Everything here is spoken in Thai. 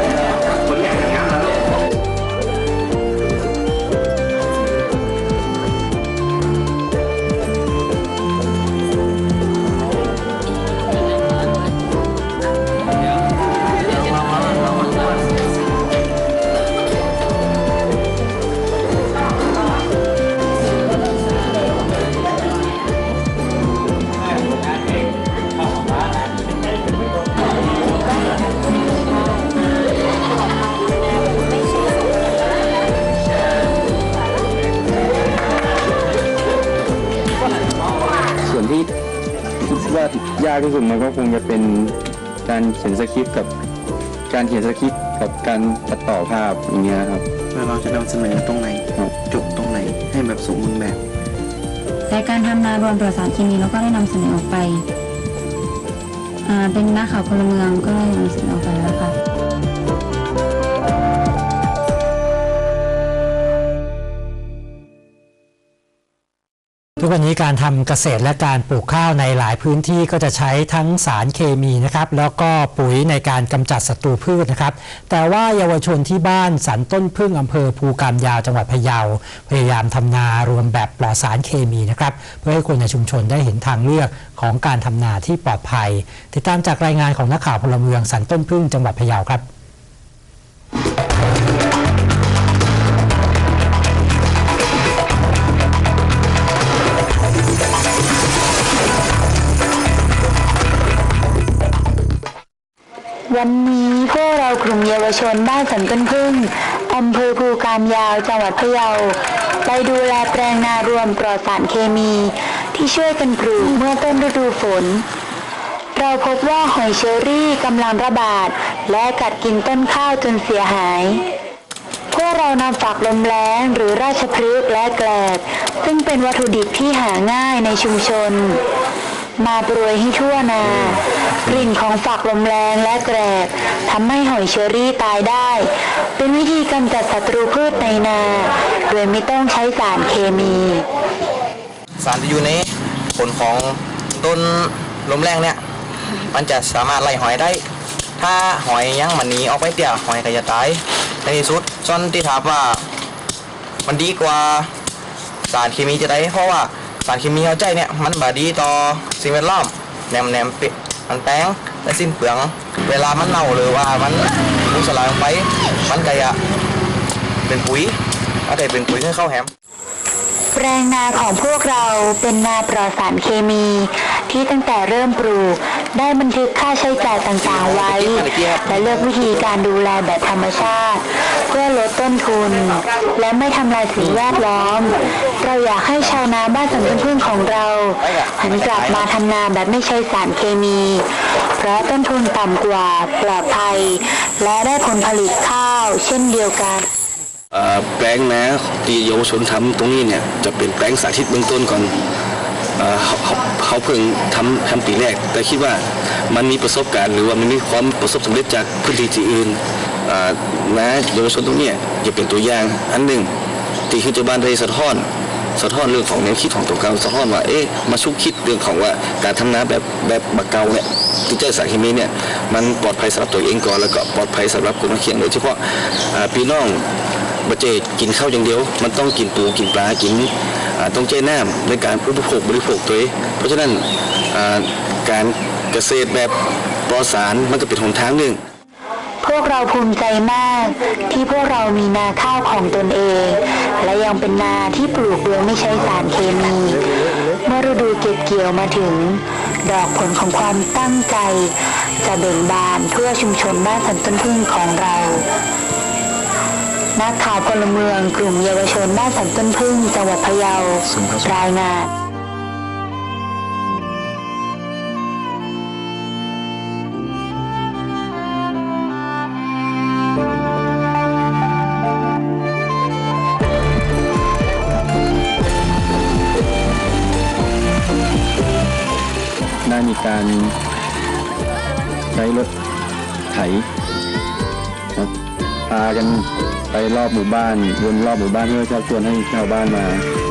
ากที่สุดมันก็คงจะเป็นการเขียนสคริปต์กับการเขียนสคริปต์กับการตัดต่อภาพอย่างเงี้ยครับว่าเราจะนำเสนอตรงไหนจบตรงไหนให้แบบสมบูรณ์แบบแต่การทำนารวมปลอดสารเคมีเราก็ได้นำเสนอออกไปอ่าเป็นนักข่าวพลเมืองก็ได้นำเสนอออกไปแล้วค่ะ กวันนี้การทำเกษตรและการปลูกข้าวในหลายพื้นที่ก็จะใช้ทั้งสารเคมีนะครับแล้วก็ปุ๋ยในการกำจัดศัตรูพืชนะครับ แต่ว่าเยาวชนที่บ้านสันต้นพึ่งอำเภอภูกามยาวจังหวัดพะเยา พยายามทำนารวมแบบปลอดสารเคมีนะครับ เพื่อให้คนในชุมชนได้เห็นทางเลือกของการทำนาที่ปลอดภัย ติดตามจากรายงานของนักข่าวพลเมืองสันต้นพึ่งจังหวัดพะเยาครับ วันนี้พวกเรากลุ่มเยาวชนบ้านสันต้นพึ่งอำเภอภูกามยาวจังหวัดพะเยาไปดูแลแปลงนารวมปลอดสารเคมี ที่ช่วยกันปลูกเมื่อต้นฤดูฝน เราพบว่าหอยเชอรี่กำลังระบาด และกัดกินต้นข้าวจนเสียหาย พวกเรานำฝักลมแรงหรือราชพฤกษ์และแกลบ ซึ่งเป็นวัตถุดิบที่หาง่ายในชุมชน มาโปรยให้ทั่วนา กลิ่นของฝักลมแรงและแกรบทำให้หอยเชอรี่ตายได้ เป็นวิธีกำจัดศัตรูพืชในนา โดยไม่ต้องใช้สารเคมี สารที่อยู่ในผลของต้นลมแรงเนี่ย มันจะสามารถไล่หอยได้ ถ้าหอยยังมันหนีออกไปเตี่ยหอยก็จะตาย ในที่สุดส่วนที่ถามว่า มันดีกว่าสารเคมีจะได้ เพราะว่าสารเคมีเอาใจเนี่ยมันบาดีต่อสิ่งแวดล้อมแนมแนมปิ มันแป้งและสิ้นเปลือง เวลามันเน่าหรือว่ามันมุสลายลงไป มันก็จะเป็นปุ๋ยก็ได้เป็นปุ๋ยให้เข้าแฮมแปลงนาของพวกเราเป็นนาปลอดสารเคมี ที่ตั้งแต่เริ่มปลูก ได้บันทึกค่าใช้จ่ายต่างๆไว้ และเลือกวิธีการดูแลแบบธรรมชาติ เพื่อลดต้นทุน และไม่ทำลายสิ่งแวดล้อม เราอยากให้ชาวนาบ้านสันต้นพึ่งของเราหันกลับมาทำนาแบบไม่ใช้สารเคมี เพราะต้นทุนต่ำกว่าปลอดภัย และได้ผลผลิตข้าว เช่นเดียวกันแปลงนะที่เยาวชนทำตรงนี้เนี่ยจะเป็นแปลงสาธิตเบื้องต้นก่อน เขาเพิ่งทำทำปีแรก แต่คิดว่ามันมีประสบการณ์ หรือว่ามันมีความประสบสำเร็จจากพื้นที่ที่อื่นนะเยาวชนตรงเนี้ยจะเป็นตัวอย่างอันหนึ่งที่คือจะบ้านได้สะท้อนสะท้อนเรื่องของแนวคิดของตัวเก่าสะท้อนว่าเอ๊ะมาชุกคิดเรื่องของว่าการทำนาแบบแบบบักเก่าเนี่ยที่เจอสารเคมีเนี่ยมันปลอดภัยสำหรับตัวเองก่อนแล้วก็ปลอดภัยสำหรับคนเคียงโดยเฉพาะอ่าพี่น้องบเจกินข้าวอย่างเดียว มันต้องกินปูกินปลากิน ต้องเจ้น้ำในการอุปโภคบริโภคตัวเองเพราะฉะนั้นการเกษตรแบบปลอดสารมันก็เป็นหนทางหนึ่งพวกเราภูมิใจมากที่พวกเรามีนาข้าวของตนเอง และยังเป็นนาที่ปลูกโดยไม่ใช้สารเคมี เมื่อฤดูเก็บเกี่ยวมาถึง ดอกผลของความตั้งใจ จะเบ่งบานทั่วชุมชนบ้านสันต้นพึ่งของเรา นักข่าวพลเมืองกลุ่มเยาวชนบ้านสันต้นพึ่งจังหวัดพะเยา รายงานได้มีการใช้รถไถครับพากัน ไปรอบหมู่บ้านวนรอบหมู่บ้านเพื่อชักชวนให้ชาวบ้านมา